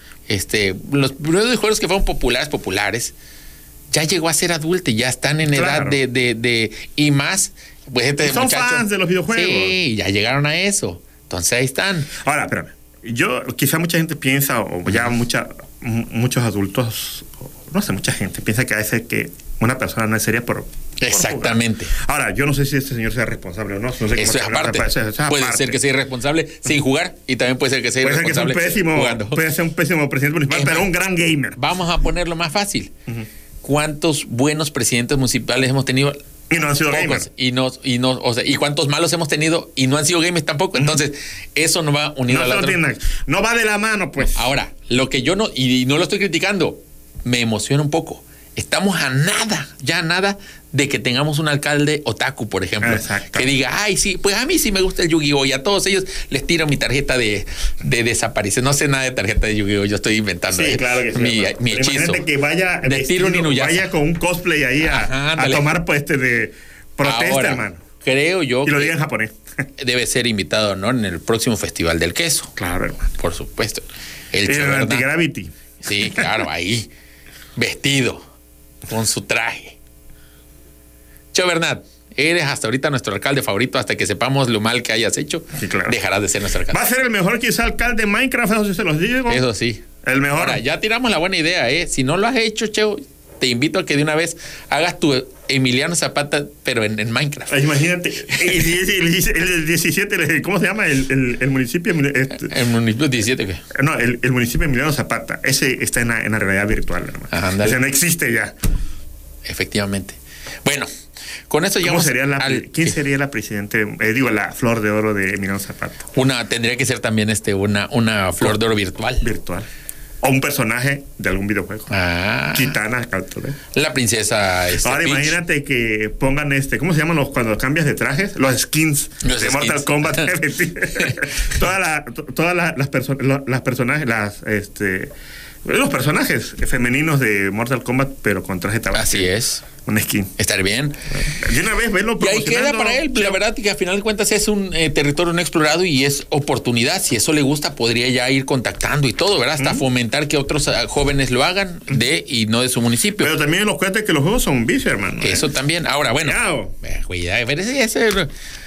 este, los primeros videojuegos que fueron populares, populares, ya llegó a ser adulta y ya están en edad Claro. de, de, de- y más, pues este Son muchacho- fans de los videojuegos. Sí, ya llegaron a eso. Entonces ahí están. Ahora, espérame. Yo, quizá mucha gente piensa, o ya mucha, mu- muchos adultos, o no sé, mucha gente piensa que a veces que una persona no es seria por. por Exactamente. jugar. Ahora, yo no sé si este señor sea responsable o no. no sé cómo Eso es está la aparte. cosa, pues, eso es puede aparte. ser que sea irresponsable sin jugar y también puede ser que sea Puede ser que sea un irresponsable pésimo, pues. jugando. puede ser un pésimo presidente municipal, Es pero más- un gran gamer. Vamos a ponerlo más fácil. ¿Cuántos buenos presidentes municipales hemos tenido? Y no han sido Pocos. gamers. Y no, y no, o sea, y cuántos malos hemos tenido y no han sido gamers tampoco. Entonces, eso no va unido a No, se la lo otra. tiene nada. no va de la mano, pues. Ahora, lo que yo no, y no lo estoy criticando, me emociona un poco. Estamos a nada, ya a nada, de que tengamos un alcalde otaku, por ejemplo. Exacto. Que diga, ay, sí, pues a mí sí me gusta el Yu-Gi-Oh! y a todos ellos les tiro mi tarjeta de, de desaparecer. No sé nada de tarjeta de Yu-Gi-Oh! Yo estoy inventando Sí, eh, claro que sí. mi, hermano. mi Pero hechizo. Imagínate que vaya, De vestido, tiro un Inuyasha. vaya con un cosplay ahí a, Ajá, a ándale. tomar pues este de protesta, Ahora, hermano. Creo yo Y lo que diga en japonés. debe ser invitado, ¿no? En el próximo Festival del Queso, Claro, hermano. por supuesto. El Y el Chaberna- antigravity. Sí, claro, ahí. Vestido. Con su traje. Cho Bernat, eres hasta ahorita nuestro alcalde favorito. Hasta que sepamos lo mal que hayas hecho, Sí, claro. dejarás de ser nuestro Va alcalde. a ser el mejor quizá alcalde de Minecraft, eso sí se los digo. Eso sí. El mejor. Ahora, ya tiramos la buena idea, ¿eh? Si no lo has hecho, Cheo, te invito a que de una vez hagas tu Emiliano Zapata, pero en, en Eh. Minecraft. Imagínate, el, dieci- el, el 17, el- ¿cómo se llama? El, el- el municipio. este, En municipio 17, ¿qué? no, el, el municipio Emiliano Zapata. Ese está en la, en la realidad virtual, hermano. Ajá, ándale. O sea, no existe ya. efectivamente. Bueno, con esto ¿Cómo llegamos sería la, al- ¿Quién ¿qué? sería la presidente? eh, digo, la flor de oro de Emiliano Zapata. Una, tendría que ser también este, una, una flor de oro virtual. virtual. O un personaje de algún videojuego. Ah. Chitana, Caltore. La princesa. este, Ahora Peach. imagínate que pongan este, ¿cómo se llaman los cuando cambias de trajes? Los skins Los de skins. Mortal Kombat. todas la- to- todas la- las personas, lo- las personajes, las este los personajes femeninos de Mortal Kombat, pero con traje tabaco. Así es. Un skin. Estar bien. De una vez verlo Y ahí queda promocionando. para él. La verdad que a final de cuentas es un eh, territorio no explorado y es oportunidad. Si eso le gusta, podría ya ir contactando y todo, ¿verdad? Hasta fomentar que otros ah, jóvenes lo hagan de y no de su municipio. Pero también los cuentes que los juegos son un vicio, hermano. Eso Eh. también. Ahora, bueno. Cuidado. Eh, Cuidado. pero ese- ese-